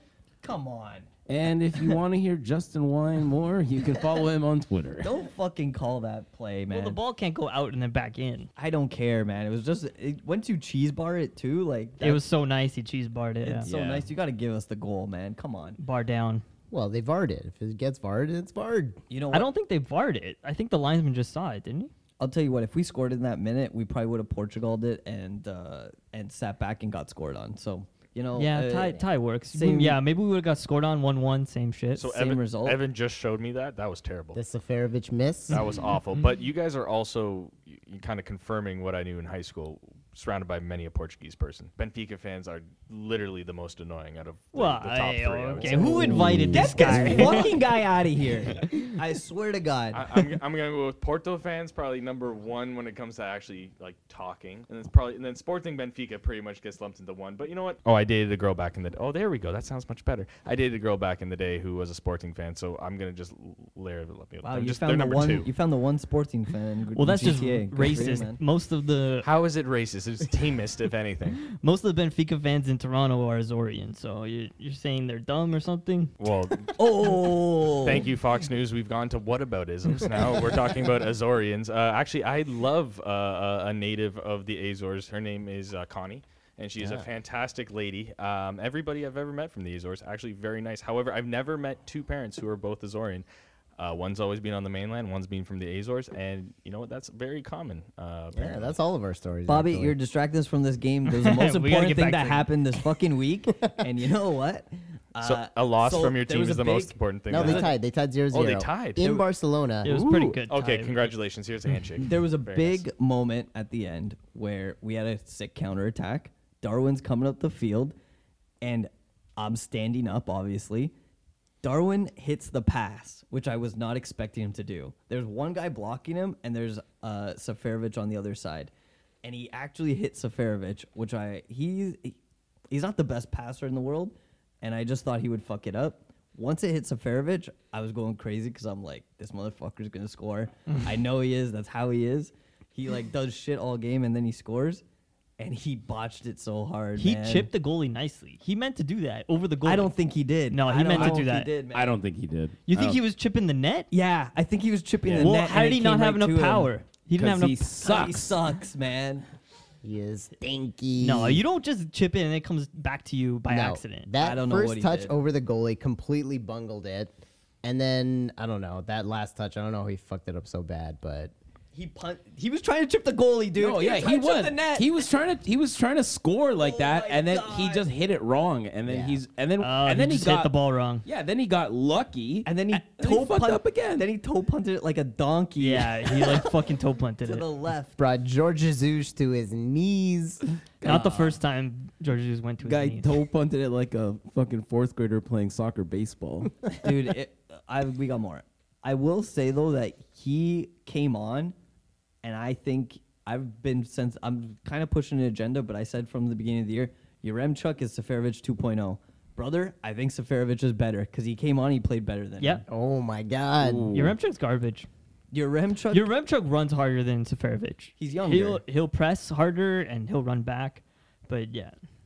Come on. And if you want to hear Justin whine more, you can follow him on Twitter. Don't fucking call that play, man. Well, the ball can't go out and then back in. I don't care, man. It was just it, once you cheese bar it too, like It was so nice. He cheese barred it. It's Yeah. so nice. You got to give us the goal, man. Come on. Bar down. Well, they varred it. If it gets varred, it's varred. You know, what? I don't think they barred it. I think the linesman just saw it, didn't he? I'll tell you what. If we scored in that minute, we probably would have Portugaled it and uh, and sat back and got scored on. So you know, yeah, uh, tie tie works. same- yeah, maybe we would have got scored on one one, same shit. So Same Evan, result. Evan just showed me that. That was terrible. The Safarovich miss. That was awful. But you guys are also kind of confirming what I knew in high school, surrounded by many a Portuguese person. Benfica fans are literally the most annoying out of the, well, the top three. hey, I would okay, say. who invited this guy? fucking guy out of here. I swear to God. I, I'm, I'm gonna go with Porto fans probably number one when it comes to actually like talking, and it's probably and then Sporting Benfica pretty much gets lumped into one. But you know what? Oh, I dated a girl back in the oh there we go. That sounds much better. I dated a girl back in the day who was a Sporting fan, so I'm gonna just l- layer let me. wow, I'm you just they're found the number one. two. You found the one sporting fan. in well, that's just GTA. Good for you, racist. man. most of the How is it racist? It's teamist, if anything. most of the Benfica fans in Toronto are Azorian, so you're you're saying they're dumb or something? Well, Oh, Thank you, Fox News. We've gone to whataboutisms now. We're talking about Azorians. Uh, actually, I love uh, a- a native of the Azores. Her name is uh, Connie, and she is a fantastic lady. Um, everybody I've ever met from the Azores, actually, very nice. However, I've never met two parents who are both Azorian. Uh, one's always been on the mainland, one's been from the Azores, and you know what? That's very common. Uh, yeah, that's all of our stories. Bobby, actually. you're distracting us from this game. There's the most We gotta important get thing back that to it. happened this fucking week, and you know what? So, Uh, a loss so from your there team was is a the most big- important thing. no, they that- tied. They tied 0-0. Oh, they tied. in It- Barcelona. It was pretty good. Okay, tie. congratulations. Here's a handshake. There was a Very nice. big moment at the end where we had a sick counterattack. Darwin's coming up the field, and I'm standing up, obviously. Darwin hits the pass, which I was not expecting him to do. There's one guy blocking him, and there's uh, Safarovich on the other side. And he actually hit Safarovich, which I, he, he- he's not the best passer in the world, and I just thought he would fuck it up. Once it hit Safarovich, I was going crazy because I'm like, this motherfucker's gonna score. I know he is. That's how he is. He like does shit all game and then he scores, and he botched it so hard. He man. chipped the goalie nicely. He meant to do that over the goal. I don't think he did. No, he I don't meant to know do if he that. did, man. I don't think he did. Uh, You I think don't- he was chipping the net? Yeah, I think he was chipping the well, net. how and did it he not came have right enough to him. power? He didn't have 'Cause enough. he God, He sucks. sucks, man. He is stinky. No, you don't just chip in and it comes back to you by No, accident. That I don't know first what he touch did. over the goalie completely bungled it, and then I don't know that last touch. I don't know he fucked it up so bad, but He punt. He was trying to chip the goalie, dude. No, Oh, yeah, he, he was. trying to chip was. The net. He was trying to. He was trying to score like Oh that, my and then he God. just hit it wrong, and then Yeah. he's and then Oh, and he then he just got hit the ball wrong. Yeah, then he got lucky, and then he he toe fucked punt- up again. Then he toe punted it like a donkey. Yeah, he like fucking toe punted to it. the left. brought George Jesus to his knees. Not the first time George Jesus went to his guy knees. toe punted it like a fucking fourth grader playing soccer baseball. dude. It, I we got more. I will say though that he came on, and I think I've been since I'm kind of pushing an agenda, but I said from the beginning of the year, Yaremchuk is Safarovich 2.0, oh. brother. I think Safarovich is better because he came on, he played better than yeah, Oh my God! your Remchuk's garbage. him. Yaremchuk. Your Remchuk runs harder than Seferovic. He's younger. He'll he'll press harder and he'll run back, but yeah,